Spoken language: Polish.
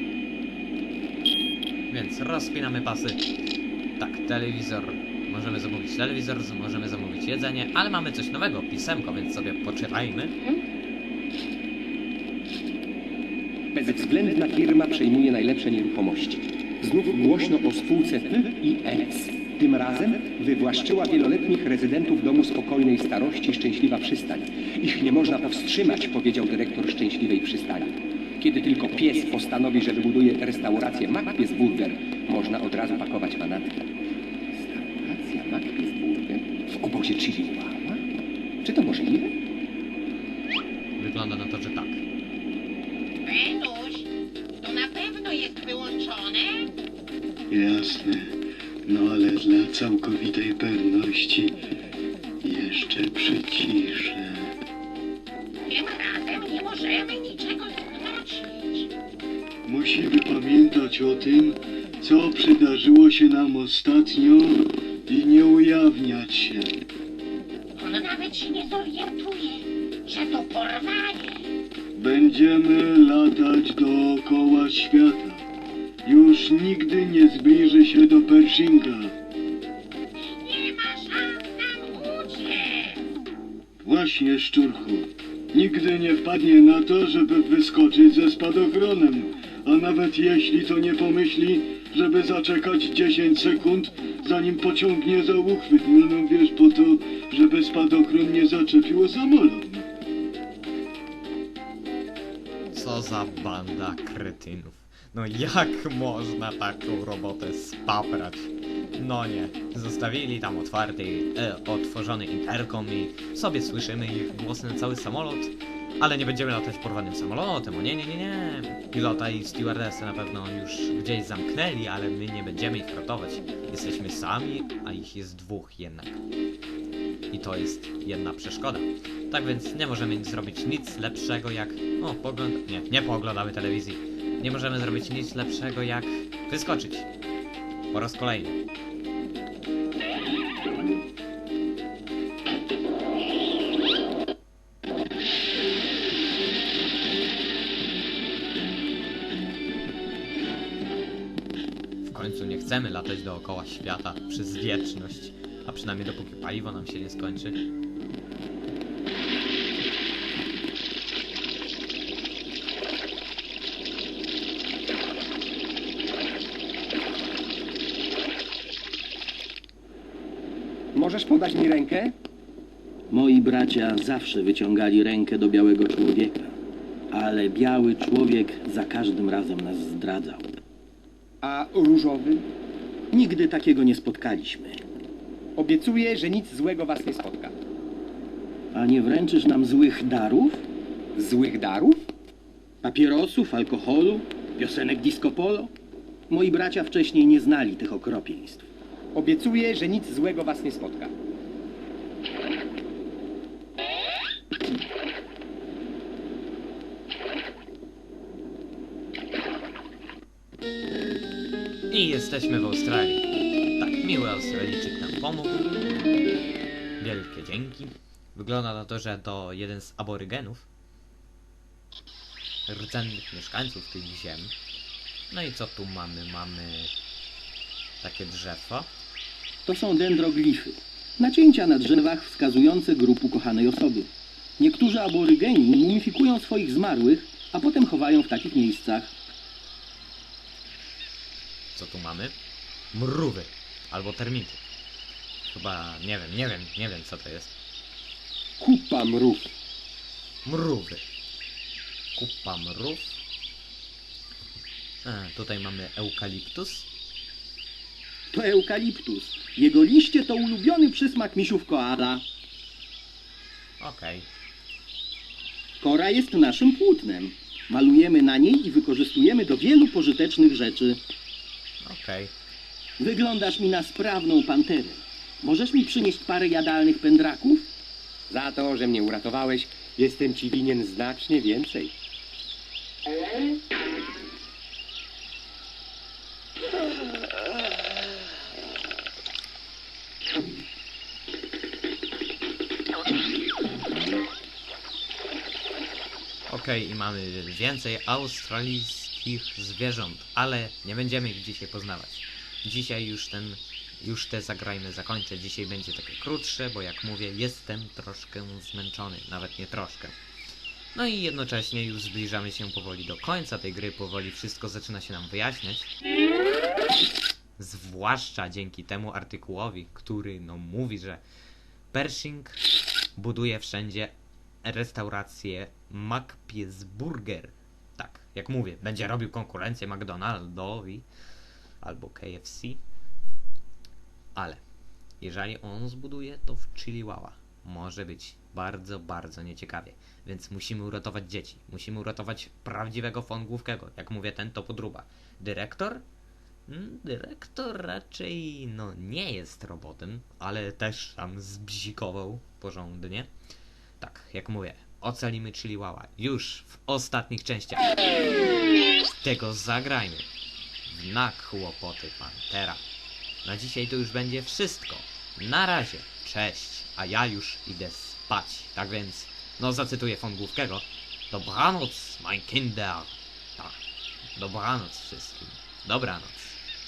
Więc rozpinamy pasy. Tak, telewizor. Możemy zamówić telewizor, możemy zamówić jedzenie, ale mamy coś nowego, pisemko, więc sobie poczytajmy. Bezwzględna firma przejmuje najlepsze nieruchomości. Znów głośno o spółce P i S. Tym razem wywłaszczyła wieloletnich rezydentów domu spokojnej starości Szczęśliwa Przystań. Ich nie można powstrzymać, powiedział dyrektor Szczęśliwej Przystani. Kiedy tylko pies postanowi, że wybuduje restaurację Macpies Burger, można od razu pakować manatki. Restauracja Macpies Burger w obozie Chihuahua? Czy to możliwe? Wygląda na to, że tak. Benuś, to na pewno jest wyłączone? Jasne. No ale dla całkowitej pewności jeszcze przyciszę. Musimy pamiętać o tym, co przydarzyło się nam ostatnio i nie ujawniać się. On nawet się nie zorientuje, że to porwanie. Będziemy latać dookoła świata. Już nigdy nie zbliży się do Pershinga. Nie ma szans nam uciec. Właśnie, szczurku. Nigdy nie wpadnie na to, żeby wyskoczyć ze spadochronem. A nawet jeśli to nie pomyśli, żeby zaczekać 10 sekund, zanim pociągnie za uchwyt. No, no wiesz, po to, żeby spadochron nie zaczepiło samolot. Co za banda kretynów. No jak można taką robotę spaprać? No nie, zostawili tam otwarty, e, otworzony interkom i sobie słyszymy ich głos na cały samolot. Ale nie będziemy latać porwanym samolotem, o nie, nie, nie, nie. Pilota i stewardessę na pewno już gdzieś zamknęli, ale my nie będziemy ich ratować. Jesteśmy sami, a ich jest dwóch jednak. I to jest jedna przeszkoda. Tak więc nie możemy zrobić nic lepszego jak... O, pogląd... Nie, nie pooglądamy telewizji. Nie możemy zrobić nic lepszego jak wyskoczyć. Po raz kolejny. Chcemy latać dookoła świata przez wieczność, a przynajmniej dopóki paliwo nam się nie skończy. Możesz podać mi rękę? Moi bracia zawsze wyciągali rękę do białego człowieka, ale biały człowiek za każdym razem nas zdradzał. A różowy? Nigdy takiego nie spotkaliśmy. Obiecuję, że nic złego was nie spotka. A nie wręczysz nam złych darów? Złych darów? Papierosów, alkoholu, piosenek disco polo? Moi bracia wcześniej nie znali tych okropieństw. Obiecuję, że nic złego was nie spotka. Jesteśmy w Australii. Tak, miły Australijczyk nam pomógł. Wielkie dzięki. Wygląda na to, że to jeden z aborygenów. Rdzennych mieszkańców tych ziem. No i co tu mamy? Mamy takie drzewo. To są dendroglify. Nacięcia na drzewach wskazujące grup ukochanej osoby. Niektórzy aborygeni mumifikują swoich zmarłych, a potem chowają w takich miejscach. Co tu mamy? Mrówy. Albo termity. Chyba, nie wiem, nie wiem, nie wiem co to jest. Kupa mrów. Mrówy. Kupa mrów. A, tutaj mamy eukaliptus. To eukaliptus. Jego liście to ulubiony przysmak misiów koala. Okej. Kora jest naszym płótnem. Malujemy na niej i wykorzystujemy do wielu pożytecznych rzeczy. Okej. Wyglądasz mi na sprawną panterę. Możesz mi przynieść parę jadalnych pędraków? Za to, że mnie uratowałeś, jestem ci winien znacznie więcej. Okej, i mamy więcej australijskich zwierząt, ale nie będziemy ich dzisiaj poznawać. Dzisiaj już ten, już te zagrajmy zakończę. Dzisiaj będzie takie krótsze, bo jak mówię, jestem troszkę zmęczony, nawet nie troszkę. No i jednocześnie już zbliżamy się powoli do końca tej gry, powoli wszystko zaczyna się nam wyjaśniać. Zwłaszcza dzięki temu artykułowi, który no mówi, że Pershing buduje wszędzie restaurację Macpies Burger. Tak, jak mówię, będzie robił konkurencję McDonaldowi albo KFC. Ale jeżeli on zbuduje, to w Chiliwała może być bardzo, bardzo nieciekawie. Więc musimy uratować dzieci. Musimy uratować prawdziwego fongłówkego. Jak mówię, ten to podruba. Dyrektor? Mm, Dyrektor raczej, no nie jest robotem, ale też tam zbzikował porządnie. Tak, jak mówię, ocalimy Chiliwała już w ostatnich częściach tego zagrajmy na kłopoty Pantera. Na dzisiaj to już będzie wszystko. Na razie, cześć, a ja już idę spać. Tak więc, no zacytuję Fongłówkiego. Dobranoc, mein Kinder. Tak, dobranoc wszystkim. Dobranoc.